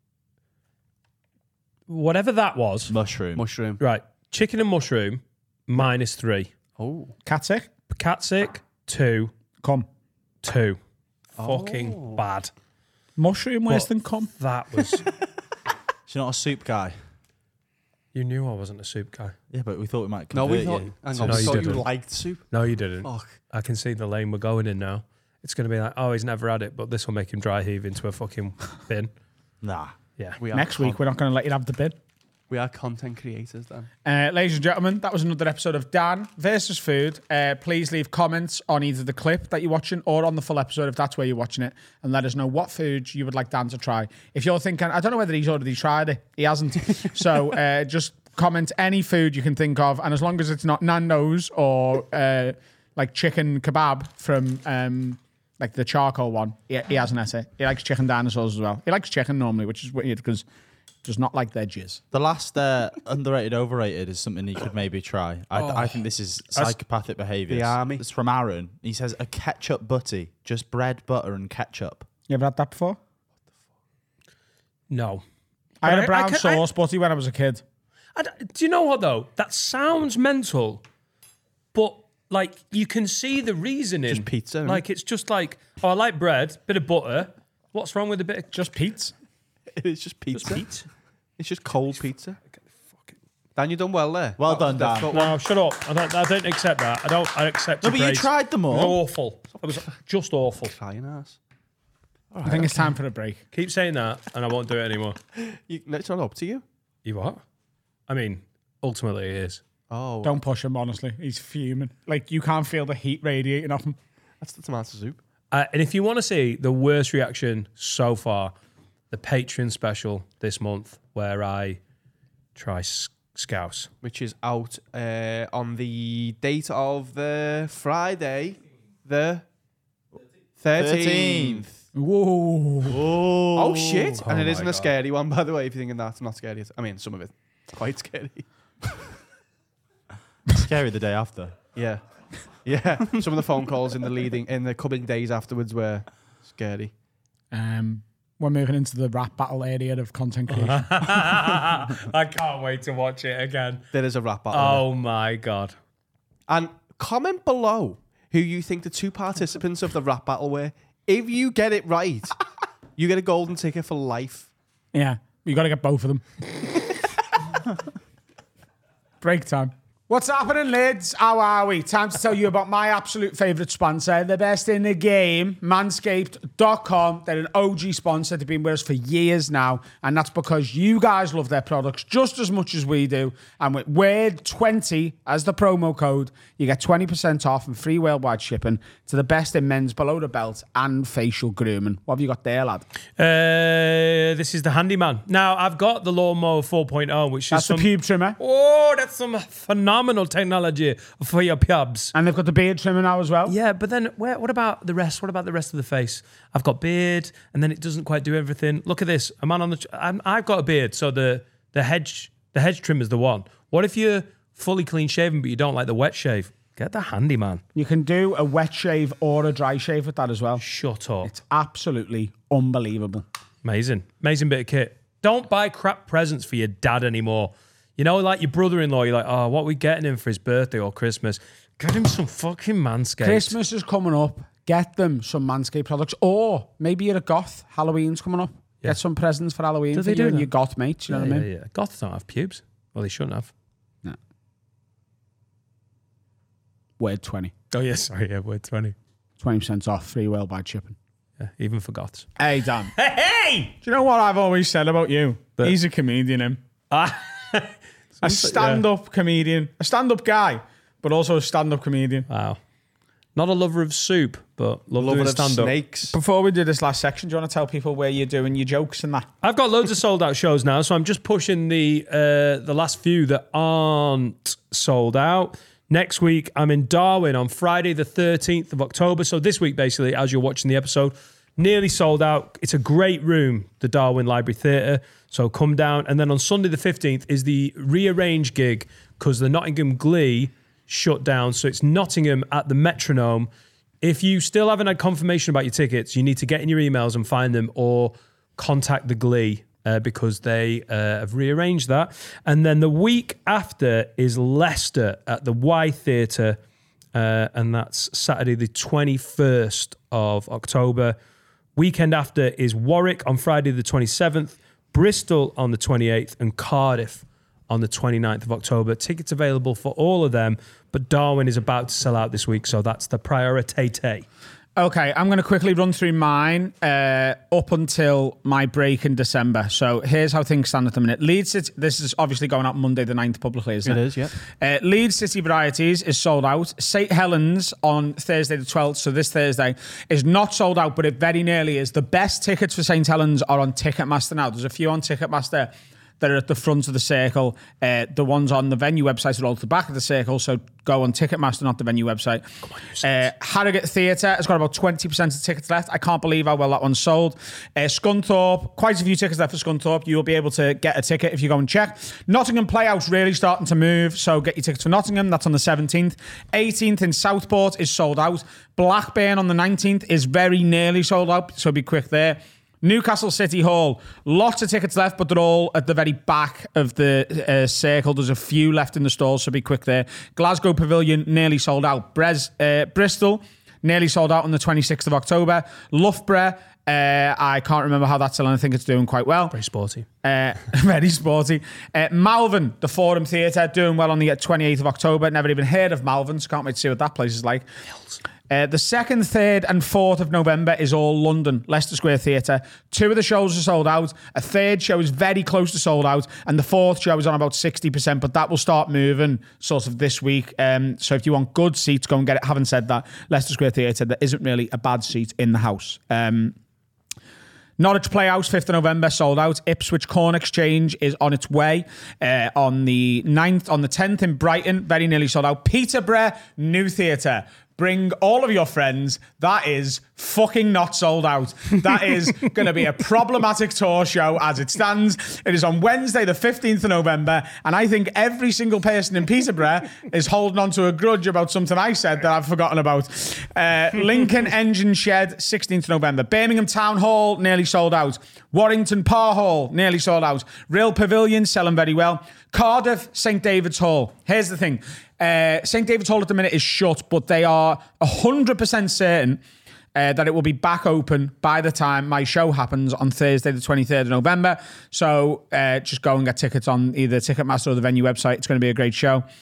yeah. whatever that was. Mushroom. Mushroom. Right. Chicken and mushroom, minus three. Cat sick. Cat sick, two, Cum. two. Oh. Fucking bad. Mushroom worse What? than cum. That was. She's not a soup guy. you knew I wasn't a soup guy. Yeah, but we thought we might No, convert we thought. you. Hang on. No, we you thought you didn't. liked soup. No, you didn't. Fuck. I can see the lane we're going in now. It's going to be like, oh, he's never had it, but this will make him dry heave into a fucking bin. Nah. Yeah. We are Next con- week we're not going to let you have the bid. we are content creators, Dan. Uh, ladies and gentlemen, that was another episode of Dan versus Food. Uh, please leave comments on either the clip that you're watching or on the full episode if that's where you're watching it, and let us know what food you would like Dan to try. If you're thinking, I don't know whether he's already tried it, he hasn't. so uh, just comment any food you can think of, and as long as it's not Nando's or uh, like chicken kebab from um, like the charcoal one, he, he hasn't had it. He likes chicken dinosaurs as well. He likes chicken normally, which is weird because does not like their jizz. The last uh, underrated, overrated is something you could maybe try. I, I think this is psychopathic behaviour. Oh. The army. It's from Aaron. He says a ketchup butty, just bread, butter, and ketchup. You ever had that before? No. I had I- a I brown can- I- sauce butty when I was a kid. I d do you know what though? That sounds mental, but like you can see the reasoning. Just pizza, isn't Like it's just like, oh, I like bread, bit of butter. What's wrong with a bit of just Pete's. It's just pizza. pizza? It's just cold pizza. Dan, you done well there. Well That was done, Dan. difficult. No, shut up. I don't, I don't accept that. I don't. I accept. No, your but you praise. tried them It was all. awful. It was just awful. Crying ass. I think it's time for a break. Keep saying that, and I won't do it anymore. You, no, it's not up to you. You what? I mean, ultimately, it is. Oh, Don't push him, honestly. He's fuming. Like, you can't feel the heat radiating off him. that's the tomato soup. Uh, and if you want to see the worst reaction so far, the Patreon special this month where I try s- scouse. which is out uh, on the date of the Friday, the 13. 13th. Whoa. Oh. Oh, shit. And it my isn't God. a scary one, by the way, if you're thinking that's not scary. It's, I mean, some of it quite scary. Scary the day after. Yeah. Yeah. some of the phone calls in the leading, in the coming days afterwards were scary. Um, we're moving into the rap battle area of content Uh-huh. creation. I can't wait to watch it again. There is a rap battle. Oh my god. And comment below who you think the two participants of the rap battle were. If you get it right, you get a golden ticket for life. yeah, you got to get both of them. Break time. What's happening, lads? How are we? Time to tell you about my absolute favourite sponsor, the best in the game, manscaped.com. They're an OG sponsor. They've been with us for years now, and that's because you guys love their products just as much as we do. And with WORD20 as the promo code, you get 20% off and free worldwide shipping to the best in men's below the belt and facial grooming. What have you got there, lad? Uh, this is the handyman. Now I've got the lawnmower 4.0, which That's is some, the pube trimmer. Oh, that's some phenomenal technology for your pubs. And they've got the beard trimmer now as well. Yeah, but then where, what about the rest? What about the rest of the face? I've got beard, and then it doesn't quite do everything. Look at this. A man on the. tr- I'm, I've got a beard, so the the hedge the hedge trim is the one. What if you're fully clean shaven, but you don't like the wet shave? Get the handyman. You can do a wet shave or a dry shave with that as well. Shut up. It's absolutely unbelievable. Amazing. Amazing bit of kit. Don't buy crap presents for your dad anymore. You know, like your brother in law, you're like, oh, what we getting him for his birthday or Christmas? Get him some fucking manscaped. Christmas is coming up. Get them some Manscaped products. Or maybe you're a goth. Halloween's coming up. Get some presents for Halloween Do for they you do and that? your goth mates. You know Yeah, what I yeah, mean? yeah. Goths don't have pubes. Well, they shouldn't have. Word 20. Oh, yeah, sorry. Yeah, we're 20. 20% off free well by shipping. Yeah, even for Goths. Hey, Dan. Hey! hey! Do you know what I've always said about you? But- He's a comedian, him. Ah. a stand up comedian, a stand up guy, but also a stand up comedian. Wow. Not a lover of soup, but love Lover doing of stand up. snakes. Before we do this last section, do you want to tell people where you're doing your jokes and that? I've got loads of sold out shows now, so I'm just pushing the uh, the last few that aren't sold out. Next week, I'm in Darwin on Friday, the 13th of October. So this week, basically, as you're watching the episode, nearly sold out. It's a great room, the Darwin Library Theatre. So come down, and then on Sunday, the 15th, is the rearrange gig because the Nottingham Glee shut down. So it's Nottingham at the Metronome. If you still haven't had confirmation about your tickets, you need to get in your emails and find them or contact the Glee uh, because they uh, have rearranged that. And then the week after is Leicester at the Y Theatre, uh, and that's Saturday, the 21st of October. Weekend after is Warwick on Friday, the 27th, Bristol on the 28th, and Cardiff on the 29th of October. Tickets available for all of them, but Darwin is about to sell out this week, so that's the priority. Okay, I'm going to quickly run through mine uh, up until my break in December. So here's how things stand at the minute. Leeds City, this is obviously going out Monday the 9th publicly, isn't it? It is, yeah. Uh, Leeds City Varieties is sold out. St. Helens on Thursday the 12th, so this Thursday, is not sold out, but it very nearly is. The best tickets for St. Helens are on Ticketmaster now. There's a few on Ticketmaster that are at the front of the circle. Uh, the ones on the venue website are all at the back of the circle, so go on Ticketmaster, not the venue website. Uh, Harrogate Theatre has got about 20% of tickets left. I can't believe how well that one's sold. Uh, Scunthorpe, quite a few tickets left for Scunthorpe. You'll be able to get a ticket if you go and check. Nottingham Playhouse really starting to move, so get your tickets for Nottingham. That's on the 17th. 18th in Southport is sold out. Blackburn on the 19th is very nearly sold out, so be quick there. Newcastle City Hall. Lots of tickets left, but they're all at the very back of the uh, circle. There's a few left in the stores, so be quick there. Glasgow Pavilion nearly sold out. Brez, uh, Bristol nearly sold out on the 26th of October. Loughborough, uh, I can't remember how that's selling. I think it's doing quite well. Very sporty. Uh, very sporty. Uh, Malvern, the Forum Theatre, doing well on the 28th of October. Never even heard of Malvern, so can't wait to see what that place is like. Uh, the 2nd, 3rd, and 4th of November is all London, Leicester Square Theatre. Two of the shows are sold out. A third show is very close to sold out. And the fourth show is on about 60%, but that will start moving sort of this week. Um, so if you want good seats, go and get it. Haven't said that. Leicester Square Theatre, there isn't really a bad seat in the house. Um, Norwich Playhouse, 5th of November, sold out. Ipswich Corn Exchange is on its way uh, on the 9th, on the 10th in Brighton, very nearly sold out. Peterborough, new theatre. Bring all of your friends. That is fucking not sold out. That is going to be a problematic tour show as it stands. It is on Wednesday, the 15th of November. And I think every single person in Peterborough is holding on to a grudge about something I said that I've forgotten about. Uh, Lincoln Engine Shed, 16th November. Birmingham Town Hall, nearly sold out. Warrington Par Hall, nearly sold out. Real Pavilion, selling very well. Cardiff, St. David's Hall. Here's the thing uh, St. David's Hall at the minute is shut, but they are 100% certain uh, that it will be back open by the time my show happens on Thursday, the 23rd of November. So uh, just go and get tickets on either Ticketmaster or the venue website. It's going to be a great show.